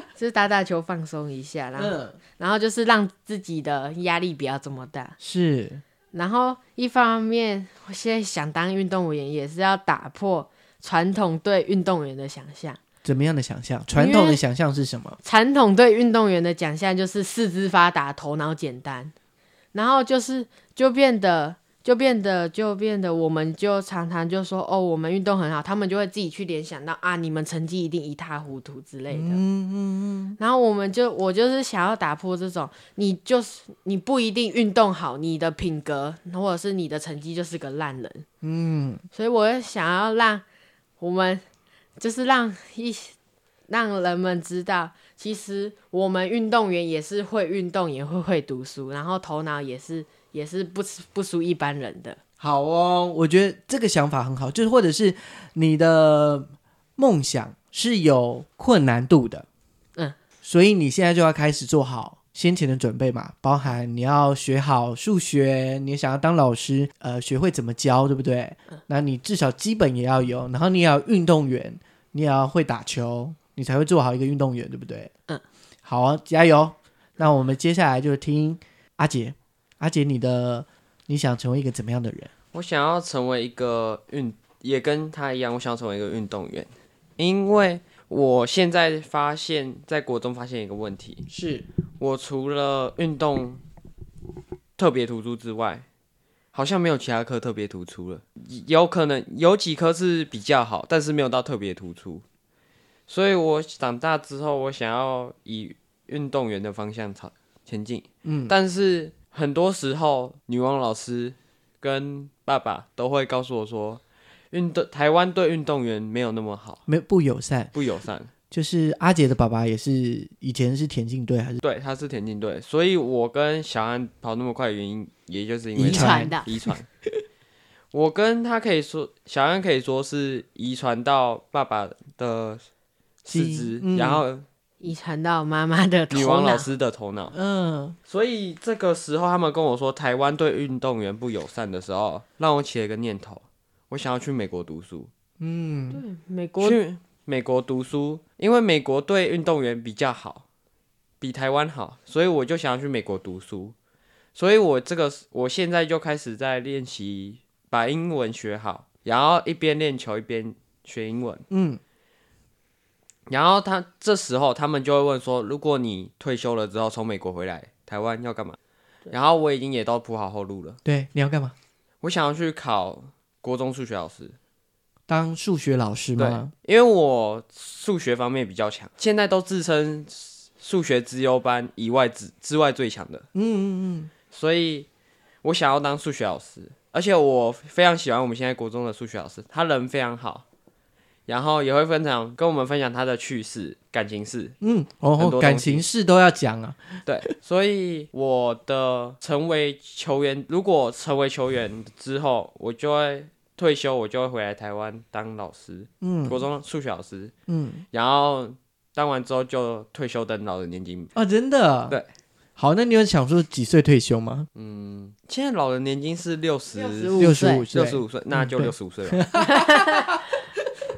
就是打打球放松一下，然后、嗯，然后就是让自己的压力不要这么大。是，然后一方面，我现在想当运动员，也是要打破传统对运动员的想象。怎么样的想象？传统的想象是什么？传统对运动员的奖项就是四肢发达、头脑简单，然后就是就变得就变得就变得，我们就常常就说哦，我们运动很好，他们就会自己去联想到啊，你们成绩一定一塌糊涂之类的。嗯嗯嗯。然后我们就我就是想要打破这种，你就是你不一定运动好，你的品格或者是你的成绩就是个烂人。嗯。所以我想要让我们就是让一些让人们知道，其实我们运动员也是会运动，也会会读书，然后头脑也是也是不不输一般人的。好哦，我觉得这个想法很好，就是或者是你的梦想是有困难度的，嗯，所以你现在就要开始做好先前的准备嘛，包含你要学好数学，你想要当老师，呃，学会怎么教，对不对？嗯那你至少基本也要有，然后你也要运动员，你也要会打球，你才会做好一个运动员，对不对？嗯，好啊，加油！那我们接下来就听阿杰，阿杰，你的你想成为一个怎么样的人？我想要成为一个运，也跟他一样，我想要成为一个运动员，因为我现在发现，在国中发现一个问题，是我除了运动特别突出之外，好像没有其他科特别突出了。有可能有几科是比较好，但是没有到特别突出。所以我长大之后，我想要以运动员的方向朝前进。嗯，但是很多时候，女王老师跟爸爸都会告诉我说，运动台湾对运动员没有那么好，没有不友善，不友善。就是阿杰的爸爸也是以前是田径队还是对，他是田径队，所以我跟小安跑那么快的原因，也就是因为遗他传的遗传。我跟他可以说，小安可以说是遗传到爸爸的四基因肢，嗯然后遗传到妈妈的头女王脑老，师的头脑。嗯所以这个时候，他们跟我说台湾对运动员不友善的时候，让我起了一个念头，我想要去美国读书，嗯美国去美国读书，因为美国对运动员比较好，比台湾好，所以我就想要去美国读书。所以我这个我现在就开始在练习把英文学好，然后一边练球一边学英文。嗯然后他这时候他们就会问说，如果你退休了之后从美国回来台湾要干嘛？然后我已经也都铺好后路了，对，你要干嘛？我想要去考国中数学老师。当数学老师对吗？，因为我数学方面比较强，现在都自称数学资优班以外之之外最强的，嗯嗯嗯，所以我想要当数学老师，而且我非常喜欢我们现在国中的数学老师，他人非常好，然后也会分享跟我们分享他的趣事、感情事，嗯，哦很吼，多东西感情事都要讲啊， 对，所以我的成为球员，如果成为球员之后，我就会退休，我就会回来台湾当老师，嗯国中数学老师，嗯，然后当完之后就退休等老人年金。啊，真的，对，好，那你有想说几岁退休吗？嗯，现在老人年金是六十65六十五岁五岁，六十五岁，嗯那就对六十五岁吧。